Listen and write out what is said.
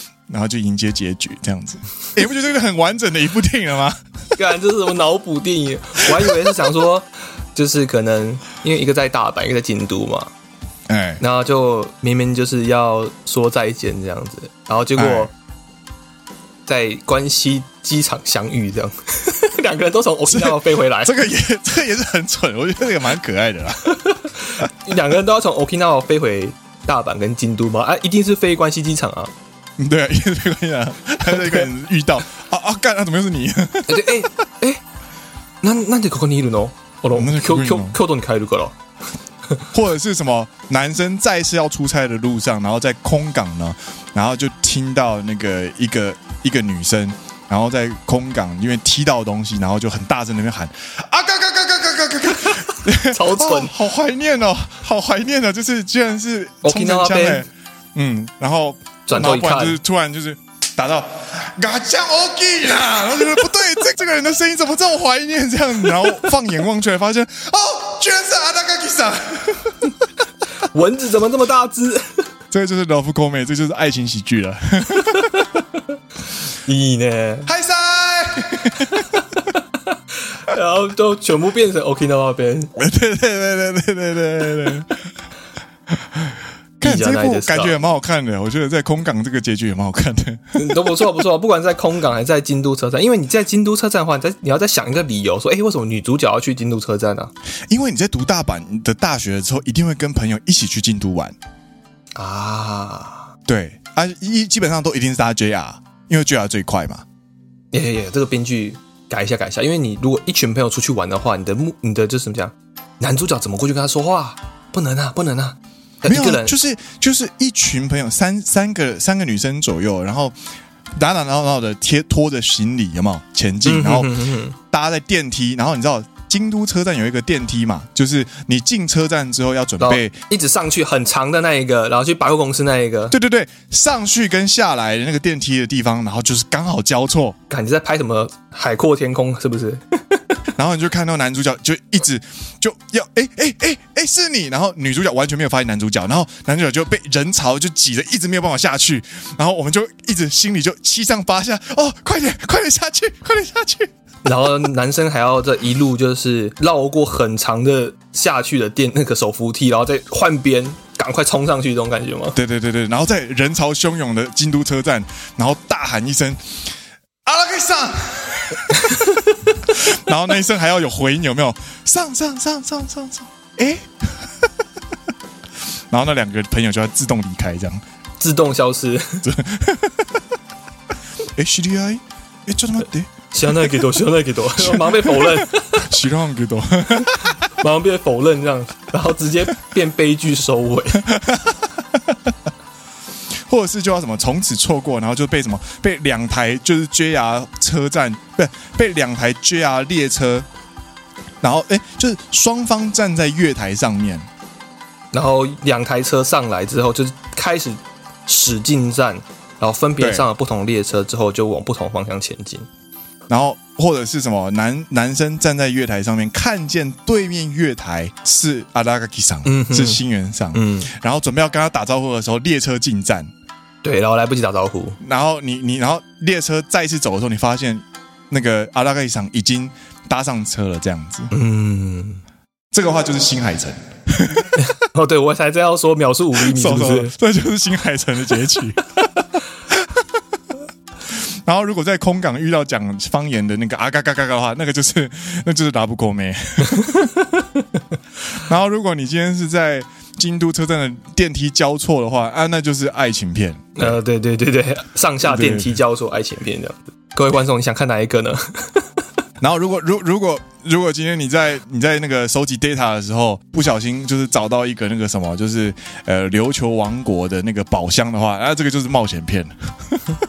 然后就迎接结局这样子。你、不觉得这个很完整的一部电影了吗？干，这是什么脑补电影？我还以为是想说，就是可能因为一个在大阪，一个在京都嘛，哎，然后就明明就是要说再见这样子，然后结果哎在关西机场相遇，这样 两个人都从欧这縄飞回来这，个也这个也是很蠢，我觉得这个蛮可爱的啦。两个人都要从 Okinawa 飞回大阪跟京都嘛，啊，一定是飞关西机场啊。嗯 对啊，因为没关系啊，还有一个人遇到啊啊干，那、怎么又是你？でえええなんなんでここにいるの？あら、なんでここ京にいる京の京都に帰るから。或者是什么男生再次要出差的路上，然后在空港呢，然后就听到那个一个一个女生，然后在空港因为踢到东西，然后就很大声地那边喊啊嘎嘎嘎嘎嘎嘎嘎嘎，超哦蠢，好怀念哦，好怀念哦，就是居然是冲绳 Okinawa 腔哎 band，嗯，然后转然头后一不然就是看，突然就是打到嘎酱 OK 啦，然后觉得不对，这这个人的声音怎么这么怀念这样，然后放眼望去才发现哦，居然是阿达嘎吉桑。蚊子怎么这么大 只？这个就是 love comedy，这就是爱情喜剧了。いいね。嗨塞，然后都全部变成 Okinawa 边， 对对对对对对对 对。看いいじ这ゃない部ですか感觉也蛮好看的，我觉得在空港这个结局也蛮好看的。嗯都不错不错。不管在空港还是在京都车站，因为你在京都车站的话，你在你要再想一个理由，说，哎，为什么女主角要去京都车站呢、 因为你在读大阪的大学的时候，一定会跟朋友一起去京都玩，啊？啊，对啊，一基本上都一定是搭 JR，因为 JR 最快嘛。耶耶耶，这个编剧改一下改一下，因为你如果一群朋友出去玩的话，你的目你的就是怎么讲，男主角怎么过去跟他说话？不能啊，不能啊，没一个有，人就是就是一群朋友，三三个三个女生左右，然后打打闹闹的贴拖着行李，有没有前进？嗯然后搭在电梯，然后你知道京都车站有一个电梯嘛，就是你进车站之后要准然后备，一直上去很长的那一个，然后去百货公司那一个，对对对，上去跟下来的那个电梯的地方，然后就是刚好交错，感觉在拍什么海阔天空是不是？然后你就看到男主角就一直就要哎哎哎哎是你，然后女主角完全没有发现男主角，然后男主角就被人潮就挤得一直没有办法下去，然后我们就一直心里就七上八下，哦，快点快点下去，快点下去，然后男生还要这一路就是绕过很长的下去的电那个手扶梯，然后再换边，赶快冲上去，这种感觉吗？对对对对，然后在人潮汹涌的京都车站，然后大喊一声阿拉克上， 然后那一声还要有回音，有没有？上上上上上上，哎， 然后那两个朋友就要自动离开这样。自动消失。え知り合いえちょっと待って知らないけど，知らないけ ど，忙被否认，知らんけど忙被否认这样，然后直接变悲剧收尾。 或者是就要什么从此错过，然后就被什么被两台就是 JR 车站不是被两台 JR 列车，然后哎就是双方站在月台上面，然后两台车上来之后，就是开始驶进站，然后分别对上了不同列车之后，就往不同方向前进。然后或者是什么男男生站在月台上面看见对面月台是阿拉卡基桑，嗯哼是新源上，嗯，然后准备要跟他打招呼的时候，列车进站，对，然后来不及打招呼，然后你你然后列车再次走的时候，你发现那个阿拉盖桑已经搭上车了，这样子。嗯，这个话就是新海诚，哦，对我才这样说，秒速五厘米是走不走 是？走这就是新海诚的结局。 然后，如果在空港遇到讲方言的那个啊嘎嘎嘎嘎的话，那个就是那就是打不过妹。 然后，如果你今天是在京都车站的电梯交错的话，啊，那就是爱情片。呃，对对对对，上下电梯交错爱情片这样子。各位观众，你想看哪一个呢？ 然后如果如如果如果今天你在你在那个收集 data 的时候，不小心就是找到一个那个什么，就是呃琉球王国的那个宝箱的话，啊，这个就是冒险片。